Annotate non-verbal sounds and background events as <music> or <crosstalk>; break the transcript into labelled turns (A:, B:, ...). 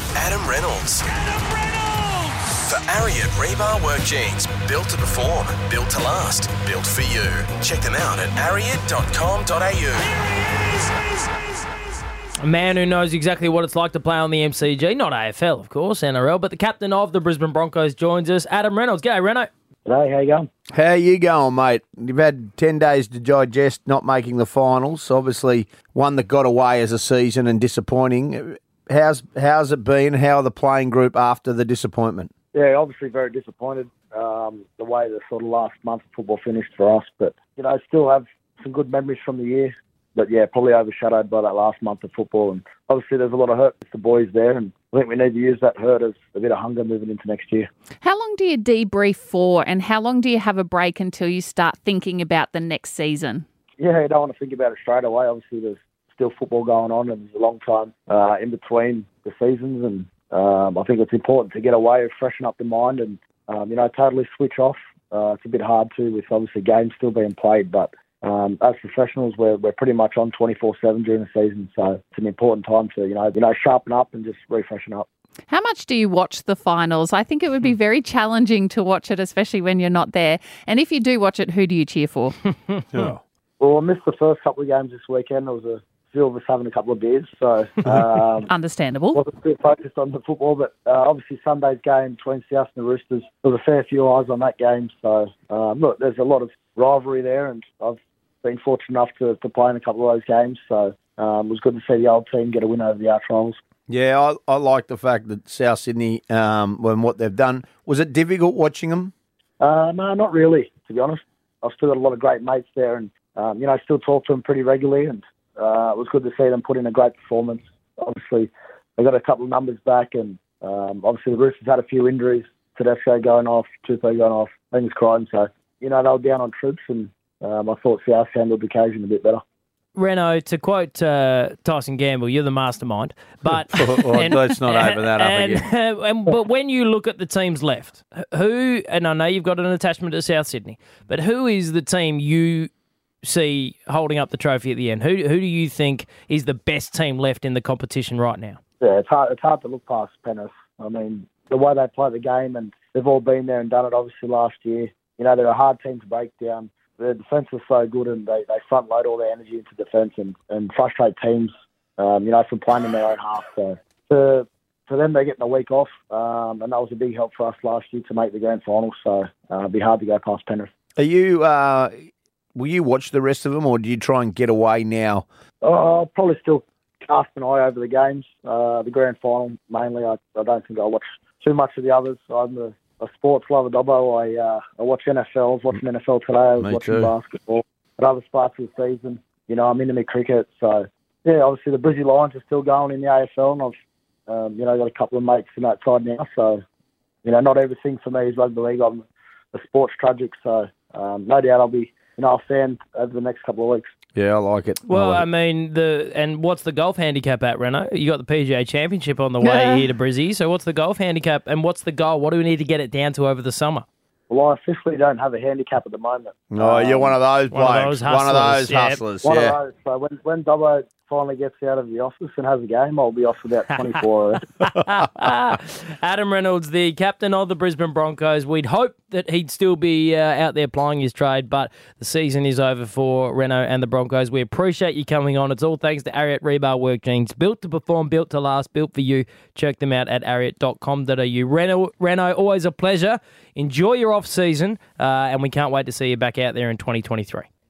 A: Adam Reynolds. Adam Reynolds! For Ariat Rebar Work Jeans. Built to perform, built to last, built for you. Check them out at ariat.com.au.
B: A man who knows exactly what it's like to play on the MCG, not AFL, of course, NRL, but the captain of the Brisbane Broncos joins us, Adam Reynolds. G'day, Reno.
C: Hey, how you going?
D: How you going, mate? You've had 10 days to digest not making the finals. Obviously, one that got away as a season and disappointing. How's how's it been? How are the playing group after the disappointment?
C: Yeah, obviously very disappointed um, the way the sort of last month of football finished for us. But, you know, still have some good memories from the year. But, yeah, probably overshadowed by that last month of football. And obviously there's a lot of hurt with the boys there. And I think we need to use that hurt as a bit of hunger moving into next year.
E: How long do you debrief for, and how long do you have a break until you start thinking about the next season?
C: Yeah, you don't want to think about it straight away. Obviously, there's still football going on, and there's a long time uh, in between the seasons. And um, I think it's important to get away, freshen up the mind, and um, you know, totally switch off. Uh, it's a bit hard to with obviously games still being played, but um, as professionals, we're, we're pretty much on 24/7 during the season, so it's an important time to you know you know sharpen up and just refreshen up.
E: How much do you watch the finals? I think it would be very challenging to watch it, especially when you're not there. And if you do watch it, who do you cheer for? <laughs>
C: oh. Well, I missed the first couple of games this weekend. There was a few of us having a couple of beers, so um, <laughs>
E: understandable.
C: Wasn't a bit focused on the football, but uh, obviously Sunday's game between South and the Roosters, there was a fair few eyes on that game. So um, look, there's a lot of rivalry there, and I've been fortunate enough to, to play in a couple of those games. So um, it was good to see the old team get a win over the arch rivals.
D: Yeah, I, I like the fact that South Sydney, um, when what they've done, was it difficult watching them?
C: Uh, no, not really, to be honest. I've still got a lot of great mates there, and um, you know, I still talk to them pretty regularly, and uh, it was good to see them put in a great performance. Obviously, they got a couple of numbers back, and um, obviously the Roosters had a few injuries. Tedesco going off, Tupou going off, things crying. So you know they were down on troops, and um, I thought South handled the occasion a bit better.
B: Reno, to quote uh, Tyson Gamble, you're the mastermind. But
D: well, <laughs> and, let's not open that
B: and,
D: up again. <laughs>
B: And, but when you look at the teams left, who and I know you've got an attachment to South Sydney, but who is the team you see holding up the trophy at the end? Who who do you think is the best team left in the competition right now?
C: Yeah, it's hard. It's hard to look past Penrith. I mean, the way they play the game, and they've all been there and done it. Obviously, last year, you know, they're a hard team to break down their defence is so good and they, they front load all their energy into defence and, and frustrate teams, um, you know, from playing in their own half. So for, for them, they're getting a week off, um, and that was a big help for us last year to make the grand final. So uh, it'd be hard to go past Penrith.
D: Are you? Uh, will you watch the rest of them, or do you try and get away now?
C: Uh, I'll probably still cast an eye over the games. Uh, the grand final mainly. I, I don't think I'll watch too much of the others. I'm the a sports lover, Dobbo. I uh, I watch NFL. I was watching NFL today. I was
D: Me
C: watching
D: too.
C: basketball. But other parts of the season, you know, I'm into my cricket. So yeah, obviously the Brizzy Lions are still going in the AFL, and I've um, you know got a couple of mates in that side now. So you know, not everything for me is rugby league. I'm a sports tragic. So um, no doubt I'll be you know a fan over the next couple of weeks.
D: Yeah, I like it.
B: Well,
D: I,
B: I mean, the and what's the golf handicap at Reno? You got the PGA Championship on the way here to Brizzy. So what's the golf handicap and what's the goal? What do we need to get it down to over the summer?
C: Well, I officially don't have a handicap at the moment.
D: no, you're um, one of those
B: one of
D: blokes.
B: those
D: one of those
B: yeah.
D: hustlers.
C: One
D: yeah.
C: of those. So when when Dobbo finally gets out of the office and has a game, I'll be off for about 24 hours. <laughs> <laughs>
B: Adam Reynolds, the captain of the Brisbane Broncos. We'd hope that he'd still be uh, out there plying his trade, but the season is over for Reno and the Broncos. We appreciate you coming on. It's all thanks to Ariat Rebar Work Jeans. Built to perform, built to last, built for you. Check them out at ariat.com.au. Reno, Reno, always a pleasure. Enjoy your off season, uh, and we can't wait to see you back out there in 2023.